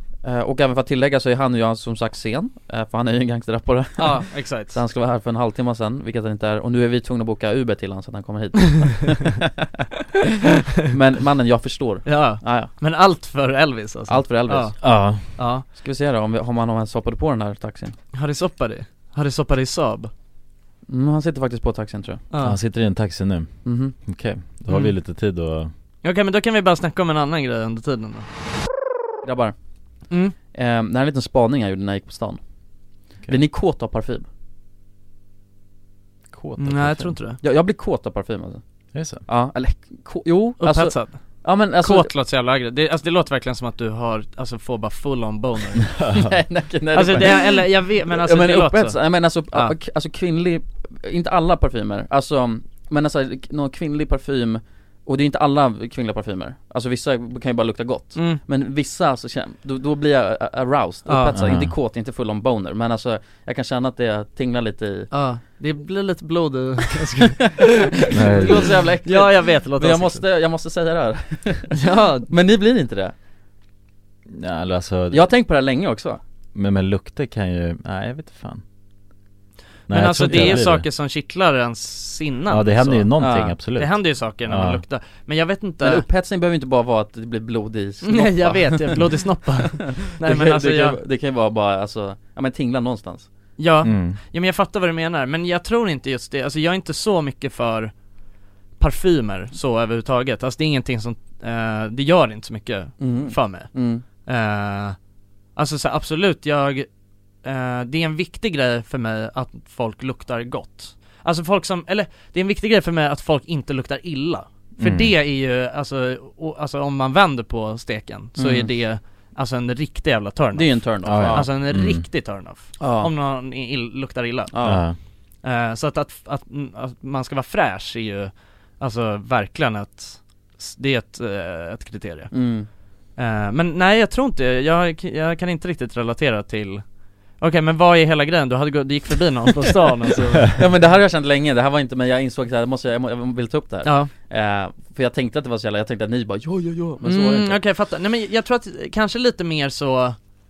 eh, Och även för att tillägga så är han ju alltså som sagt sen eh, För han är ju en gangsterrappare Ja, exakt. Så han skulle vara här för en halvtimme sen, vilket han inte är Och nu är vi tvungna att boka Uber till honom så att han kommer hit Men mannen, jag förstår Ja, ja, ja. men allt för Elvis alltså Allt för Elvis Ja, ja. ja. Ska vi se då om, vi, om han ens hoppade på den här taxin Har det soppat dig? Har det soppat dig Saab? mm, Han sitter faktiskt på taxin tror jag Ja. Han sitter i en taxi nu. Mhm. Okej, då har vi Mm. lite tid att... Okej men då kan vi bara snacka om en annan grej under tiden då Grabbar, Mm. eh, det här är en liten spaning jag gjorde när jag gick på stan Blir ni kåta av parfym? Kåt Nej, jag tror inte det. Jag, jag blir kåt av parfym alltså Är det så? Ja, eller k- jo alltså- Upphetsad? Ja men alltså Kåt låter så jävla aggressivt, det, alltså, det låter verkligen som att du har, alltså får bara full on boner nej, nej, nej, Alltså är- det, eller jag vet, men alltså ja, men det låter upphets, så Nej men alltså, Ja. k- alltså kvinnlig, inte alla parfymer, alltså men alltså någon kvinnlig parfym och det är inte alla kvinnliga parfymer, alltså vissa kan ju bara lukta gott Mm. Men vissa, alltså, känn- då, då blir jag a- aroused, Ja. upphetsad, Ja. inte kåt, inte full on boner Men alltså, jag kan känna att det tinglar lite i Ja, det blir lite blod i... Det låter så jävla äckligt Ja jag vet, det låter Men jag så äckligt. måste, jag måste säga det här Ja. Men ni blir inte det? Nej, eller alltså... Jag har tänkt på det här länge också Men, men lukter kan ju... Nej, jag vet inte fan. Nej, Men jag alltså tror inte det jag är blir saker som kittlar ens sinnen Ja, det händer så. ju någonting, Ja. absolut. Det händer ju saker när man Ja. luktar, men jag vet inte Men upphetsning behöver inte bara vara att det blir blod i snoppen Nej jag vet, jag blod i snoppar det, Nej kan, men alltså det, kan, jag, det kan ju vara bara alltså, ja men tingla någonstans ja, Mm. ja men jag fattar vad du menar, men jag tror inte just det, alltså jag är inte så mycket för parfymer så överhuvudtaget, alltså det är ingenting som, eh, det gör inte så mycket Mm. för mig Mm. eh, Alltså så här, absolut, jag, eh, det är en viktig grej för mig att folk luktar gott Alltså folk som, eller det är en viktig grej för mig att folk inte luktar illa För Mm. det är ju, alltså, o, alltså om man vänder på steken så Mm. är det Alltså en riktig jävla turn-off Det är en turn-off, Ja, ja. Alltså en Mm. riktig turn-off Ja. Om någon i- ill, luktar illa Ja. Eh, Så att, att, att, mm, att man ska vara fräsch är ju Alltså verkligen ett Det är ett, eh, ett kriterie Mm. Eh, Men nej jag tror inte, jag, jag kan inte riktigt relatera till Okej men vad är hela grejen? Du, hade, gå- du gick förbi någon på stan och så Ja men det här har jag känt länge, det här var inte men jag insåg att jag måste, jag, må, jag vill ta upp det här Ja. eh, För jag tänkte att det var så jävla, jag tänkte att ni bara ja ja ja, men så var det Mm, inte Okej, fattar. Nej men jag tror att kanske lite mer så